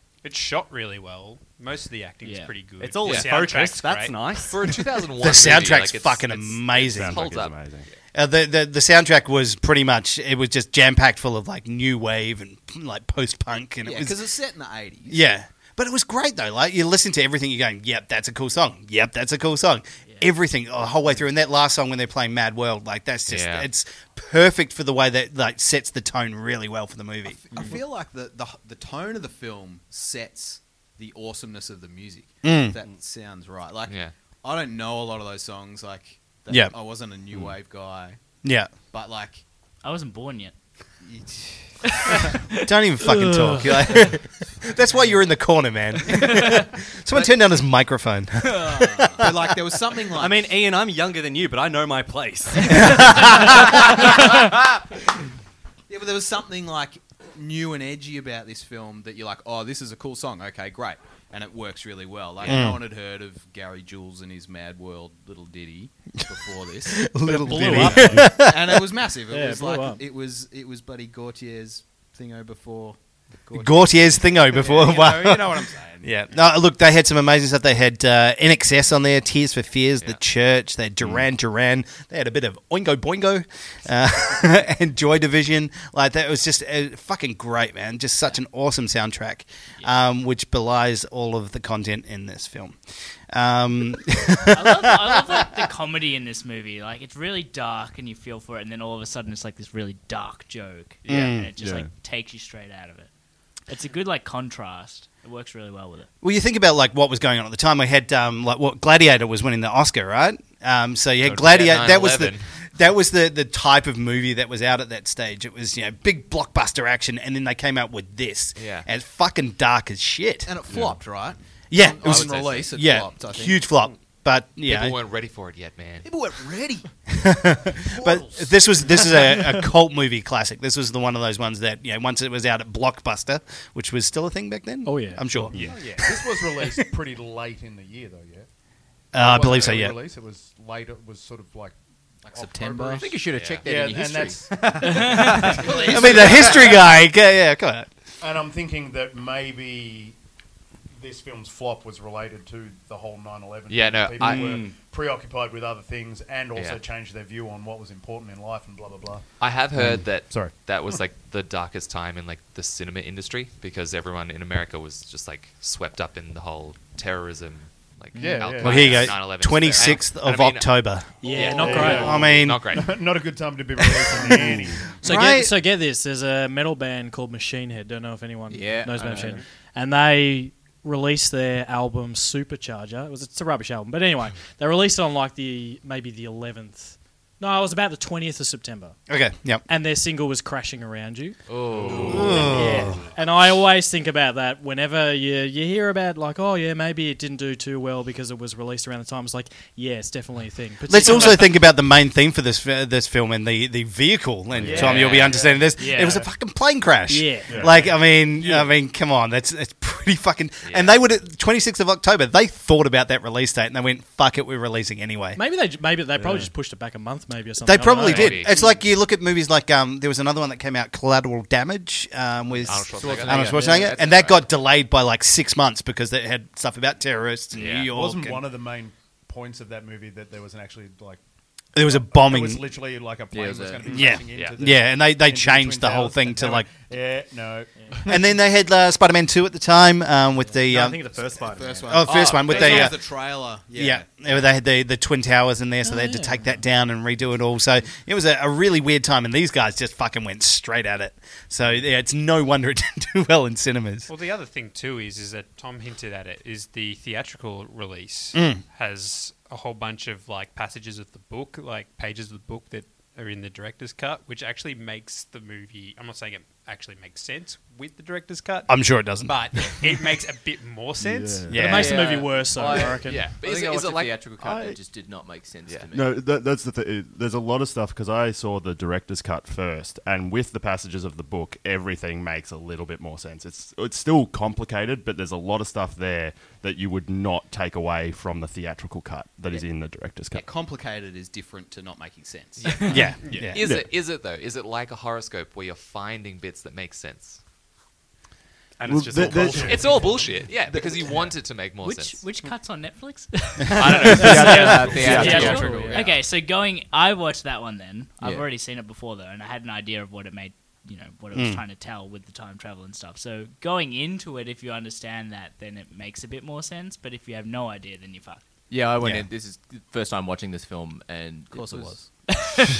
It's shot really well. Most of the acting is Yeah. pretty good. It's all The in soundtrack's focus, that's great. nice. For a 2001 the soundtrack's movie, like, it's- fucking it's- amazing. it holds up. Uh, the, the the soundtrack was pretty much it was just jam packed full of like new wave and like post punk and Yeah, it was because it's set in the eighties. yeah, but it was great though. Like you listen to everything, you're going, "Yep, that's a cool song. Yep, that's a cool song." Everything the whole way through, and that last song when they're playing Mad World, like that's just Yeah. it's perfect for the way that like sets the tone really well for the movie. I feel like the, the the tone of the film sets the awesomeness of the music. Mm. If that sounds right. Like Yeah. I don't know a lot of those songs. Like that Yeah. I wasn't a new Mm. wave guy. Yeah. but like I wasn't born yet. Don't even fucking talk. You're like- that's why you're in the corner, man. Someone But- turn down his microphone. but like there was something like I mean, Ian, I'm younger than you, but I know my place. Yeah, but there was something like new and edgy about this film that you're like, oh, this is a cool song. Okay, great, and it works really well. Like Mm. no one had heard of Gary Jules and his Mad World little ditty before this. Little Blew ditty. up. and it was massive. It Yeah, it was blew like up. it was it was Buddy Gautier's thingo before. Gautier's thingo before. Yeah, you, wow. know, you know what I'm saying. Yeah. No, look, they had some amazing stuff. They had uh, NXS on there, Tears for Fears, The Church. Mm. They had Duran Duran. They had a bit of Oingo Boingo uh, and Joy Division. Like that was just uh, fucking great, man. Just such an awesome soundtrack, um, which belies all of the content in this film. Um, I love, I love like, the comedy in this movie. Like it's really dark and you feel for it, and then all of a sudden it's like this really dark joke. Yeah. and it just Yeah. like takes you straight out of it. It's a good like contrast. It works really well with it. Well, you think about like what was going on at the time. We had um, like what Gladiator was winning the Oscar, right? Um, so you Don't had forget Gladiator. That was the 9/11. that was the the type of movie that was out at that stage. It was you know big blockbuster action, and then they came out with this. Yeah. and it's fucking dark as shit. And it flopped, right? Yeah, On- on release, it yeah, flopped, I think. huge flop. But yeah, People weren't ready for it yet, man. People weren't ready. but this was this is a, a cult movie classic. This was the one of those ones that you know once it was out at Blockbuster, which was still a thing back then. Oh yeah, I'm sure. yeah. This was released pretty late in the year, though. Yeah. Uh, I It wasn't believe so, early yeah. Release. It was late. It was sort of like. Like September. I think you should have checked that in your history. I mean, the history guy, yeah, yeah, come on. And I'm thinking that maybe this film's flop was related to the whole 9/11. Yeah, no, people I- were Mm. preoccupied with other things and also Yeah. changed their view on what was important in life and blah blah blah. I have heard Mm. that Sorry. that was like the darkest time in like the cinema industry because everyone in America was just like swept up in the whole terrorism. Like Yeah, Al yeah. Qaeda, Well, here you 9/11 go. stuff. Twenty sixth And- and of I mean- October. Yeah, not Oh. great. I mean, not great. not a good time to be releasing any. So Right? get so get this. There's a metal band called Machine Head. Don't know if anyone Yeah, knows I about know Machine Head. them. And they released their album Supercharger. It was it's a rubbish album, but anyway, they released it on like the maybe the 11th. No, it was about the 20th of September. Okay, yep. And their single was Crashing Around You. Oh. Yeah. And I always think about that whenever you you hear about like, oh yeah, maybe it didn't do too well because it was released around the time. It's like, yeah, it's definitely a thing. Let's also Particularly- think about the main theme for this uh, this film and the, the vehicle. And Yeah. Tom, you'll be understanding this. Yeah. It was a fucking plane crash. Yeah. Yeah. Like I mean, I mean, come on, that's that's pretty fucking. And they would twenty sixth of October. They thought about that release date and they went, "Fuck it, we're releasing anyway." Maybe they maybe they probably Yeah. just pushed it back a month, maybe or something. I They don't probably know. did. It's like you look at movies like um, there was another one that came out, Collateral Damage, um, with Arnold Schwarzenegger. Arnold Schwarzenegger. Schwarzenegger, Yeah, that's and that got delayed by like six months because it had stuff about terrorists in New York. Wasn't and- one of the main points of that movie that there was an actually like There was a It bombing. was literally like a plane Yeah, was, the- going to be yeah. crashing Yeah. into the Yeah, and they- they into changed Twin the whole Towers, thing and to, they like- went, yeah, no. and then they had uh, Spider Man Two at the time um, with the. No, I um, think the first Spider-Man. First one. Oh, first Oh, one with first the, one uh, was the trailer, yeah. yeah, they had the, the twin towers in there, so they Oh, had to take that down and redo it all. So it was a, a really weird time, and these guys just fucking went straight at it. So yeah, it's no wonder it didn't do well in cinemas. Well, the other thing too is is that Tom hinted at it is the theatrical release Mm. has a whole bunch of like passages of the book, like pages of the book that are in the director's cut, which actually makes the movie. I'm not saying it actually makes sense with the director's cut. I'm sure it doesn't. But it makes a bit more sense. Yeah. Yeah. It makes the Yeah. movie worse, though, I reckon. Yeah. But is, I think it, is I watched it the like theatrical theatrical cut, cut? it it just did not make sense to me. No, that, that's the th- there's a lot of stuff because I saw the director's cut first, and with the passages of the book, everything makes a little bit more sense. It's it's still complicated, but there's a lot of stuff there that you would not take away from the theatrical cut that is in the director's cut. Complicated is different to not making sense. Yeah. Yeah. Is Yeah. it? Is it though? Is it like a horoscope where you're finding bits that make sense? And it's just all bullshit. It's all bullshit. Yeah, because you want it to make more which, sense. Which cuts on Netflix? I don't know. Theatrical. Theatrical. Theatrical? Yeah. Okay, so going, I watched that one then. I've Yeah. already seen it before though, and I had an idea of what it made, you know, what it was Hmm. Mm. trying to tell with the time travel and stuff. So going into it, if you understand that, then it makes a bit more sense. But if you have no idea, then you're fucked. Yeah, I went Yeah. in. This is the first time watching this film, and of course it was. Have